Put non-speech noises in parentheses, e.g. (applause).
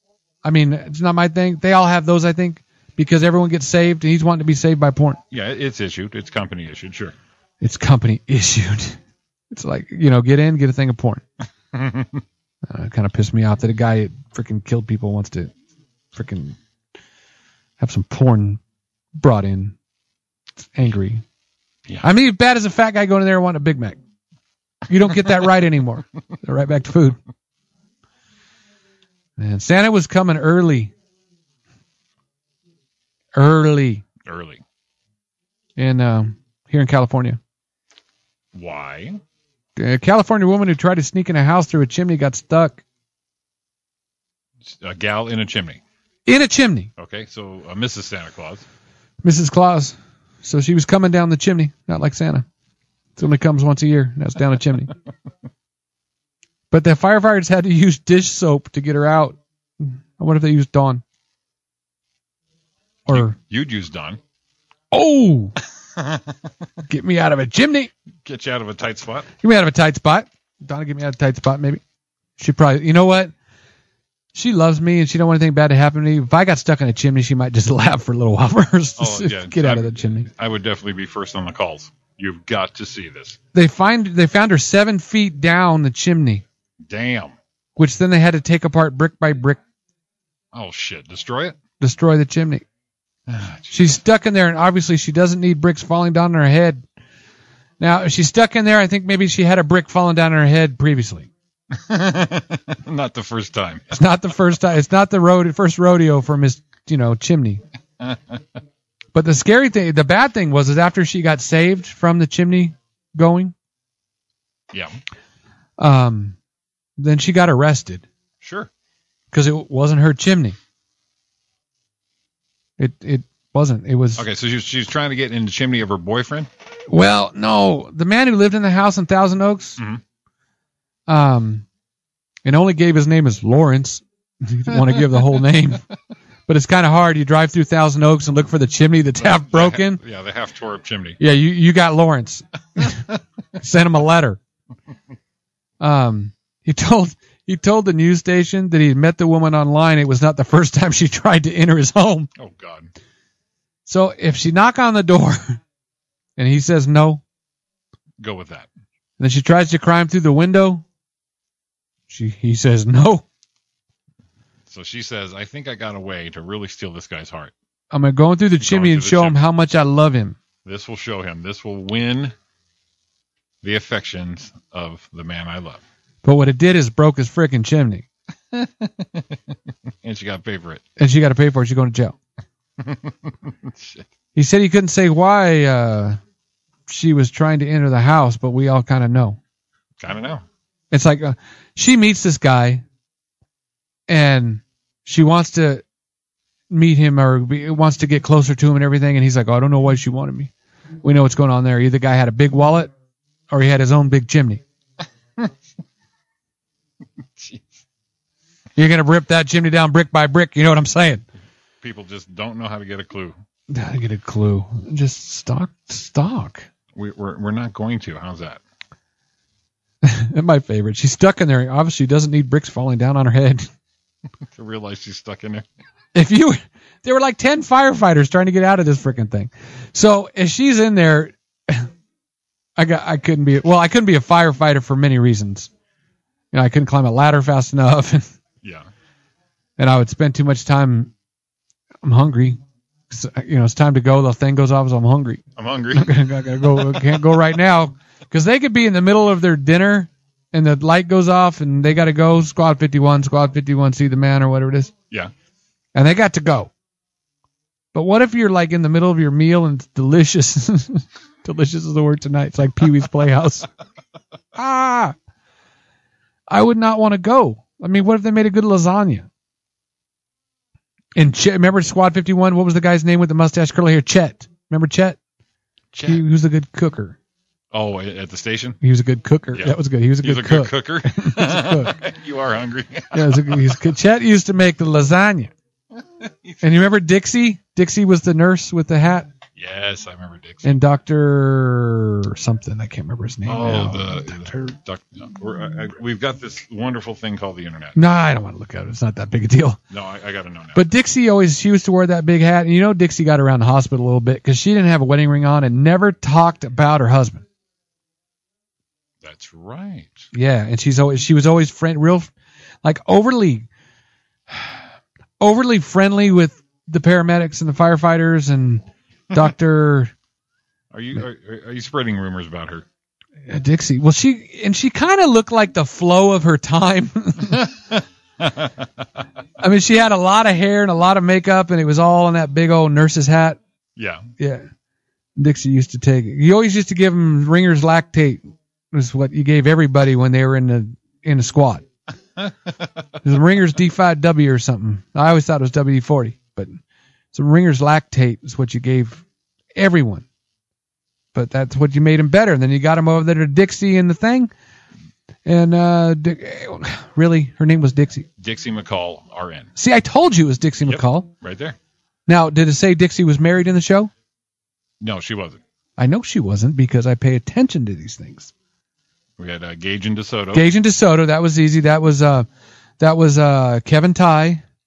I mean, it's not my thing. They all have those, I think, because everyone gets saved, and he's wanting to be saved by porn. Yeah, it's issued. It's company issued. Sure. It's company issued. It's like you know, get in, get a thing of porn. uh, it kind of pissed me off that a guy that freaking killed people wants to freaking have some porn brought in. It's angry. Yeah. I mean, bad as a fat guy going in there wanting a Big Mac. You don't get that right anymore. They're right back to food. Man, Santa was coming early. Early Early. in um, here in California. Why? A California woman who tried to sneak in a house through a chimney got stuck A gal in a chimney. in a chimney. Okay, so uh, Mrs. Santa Claus. Mrs. Claus. So she was coming down the chimney, not like Santa. It only comes once a year. Now it's down a chimney. But the firefighters had to use dish soap to get her out. I wonder if they used Dawn. Or You'd use Don. oh, get me out of a chimney. Get you out of a tight spot. Get me out of a tight spot. Donna, get me out of a tight spot. Maybe she probably. You know what? She loves me, and she don't want anything bad to happen to me. If I got stuck in a chimney, she might just (laughs) laugh for a little while (laughs) first. Oh, yeah. get out I- of the chimney. I would definitely be first on the calls. You've got to see this. They find they found her seven feet down the chimney, Damn. which then they had to take apart brick by brick, Oh shit! Destroy it. (laughs) destroy the chimney. Ah, She's stuck in there, and obviously she doesn't need bricks falling down on her head. Now, if she's stuck in there, I think maybe she had a brick falling down on her head previously. Not the first time. It's not the first time. It's not the road first rodeo from his, you know, chimney. but the scary thing, the bad thing was, is after she got saved from the chimney going, Yeah. um, then she got arrested Sure. because it wasn't her chimney. It it wasn't. It was Okay, so she's she's trying to get in the chimney of her boyfriend. well, no, the man who lived in the house in Thousand Oaks, Mhm. um, and only gave his name as Lawrence. (laughs) You didn't want to give the whole name, but it's kind of hard. You drive through Thousand Oaks and look for the chimney that's half broken. (laughs) Yeah, the half tore up chimney. Yeah, you, you got Lawrence. Sent him a letter. Um, he told he told the news station that he had met the woman online. It was not the first time she (laughs) tried to enter his home. Oh God. So if she knock on the door (laughs) and he says no, Go with that. then she tries to climb through the window, she he says no. So she says, "I think I got a way to really steal this guy's heart. I'm gonna go through the chimney through and the show him chimney. how much I love him. This will show him. This will win the affections of the man I love." But what it did is broke his frickin' chimney, And she got paid for it. and she got to pay for it. She's going to jail. (laughs) Shit. He said he couldn't say why uh, she was trying to enter the house, but we all kind of know. I don't know. It's like uh, she meets this guy, and she wants to meet him or be, wants to get closer to him and everything. And he's like, oh, I don't know why she wanted me. We know what's going on there. Either guy had a big wallet, or he had his own big chimney. (laughs) Jeez. You're gonna rip that chimney down brick by brick. You know what I'm saying? People just don't know how to get a clue. I get a clue. Just stock, stock. (laughs) We, we're we're not going to. How's that? My favorite. She's stuck in there. Obviously, doesn't need bricks falling down on her head. To realize she's stuck in there. if you (laughs) there were like 10 firefighters trying to get out of this freaking thing so if she's in there (laughs) i got i couldn't be well i couldn't be a firefighter for many reasons you know i couldn't climb a ladder fast enough (laughs) and, Yeah. and i would spend too much time i'm hungry So, you know it's time to go the thing goes off so i'm hungry I'm hungry. i gotta (laughs) go can't go right now because they could be in the middle of their dinner and the light goes off and they gotta go squad 51 squad 51 see the man or whatever it is Yeah. and they got to go. But what if you're like in the middle of your meal and it's delicious? (laughs) delicious is the word tonight. It's like Pee Wee's Playhouse. ah, I would not want to go. I mean, what if they made a good lasagna? And Chet, remember Squad 51? What was the guy's name with the mustache curly hair? Chet. Remember Chet? He, Chat. was a good cooker. Oh, a- at the station. He was a good cooker. Yeah. That was good. He was a He's good a cook. good cooker. (laughs) you are hungry. Yeah, it was a, he was good. Chet used to make (laughs) the lasagna. And you remember Dixie? Dixie was the nurse with the hat. yes, I remember Dixie. and Doctor something. I can't remember his name. Oh, now. the, the duck, no, we're, I, I, we've got this wonderful thing called the internet. no, I don't want to look at it. It's not that big a deal. No, I, I got to know now. But Dixie always she used to wear that big hat, and you know Dixie got around the hospital a little bit because she didn't have a wedding ring on and never talked about her husband. That's right. Yeah, and she's always she was always friend real, like overly, overly friendly with the paramedics and the firefighters and Doctor. Are you are, are you spreading rumors about her? Uh, Dixie. Well, she and she kind of looked like the flow of her (laughs) time. (laughs) I mean, she had a lot of hair and a lot of makeup, and it was all in that big old nurse's hat. Yeah. Yeah, Dixie used to take. it. You always used to give him Ringer's lactate. was what you gave everybody when they were in the in the squat. the Ringer's D5W or something. I always thought it was WD40, but some Ringer's lactate is what you gave everyone. But that's what you made him better. And then you got him over there to Dixie and the thing. And uh, Di- (sighs) really, her name was Dixie. Dixie McCall, RN, See, I told you it was Dixie Yep. McCall. right there. Now, did it say Dixie was married in the show? No, she wasn't. I know she wasn't because I pay attention to these things. We had uh, Gage and DeSoto Gage and DeSoto, that was easy. That was uh, that was uh, Kevin Ty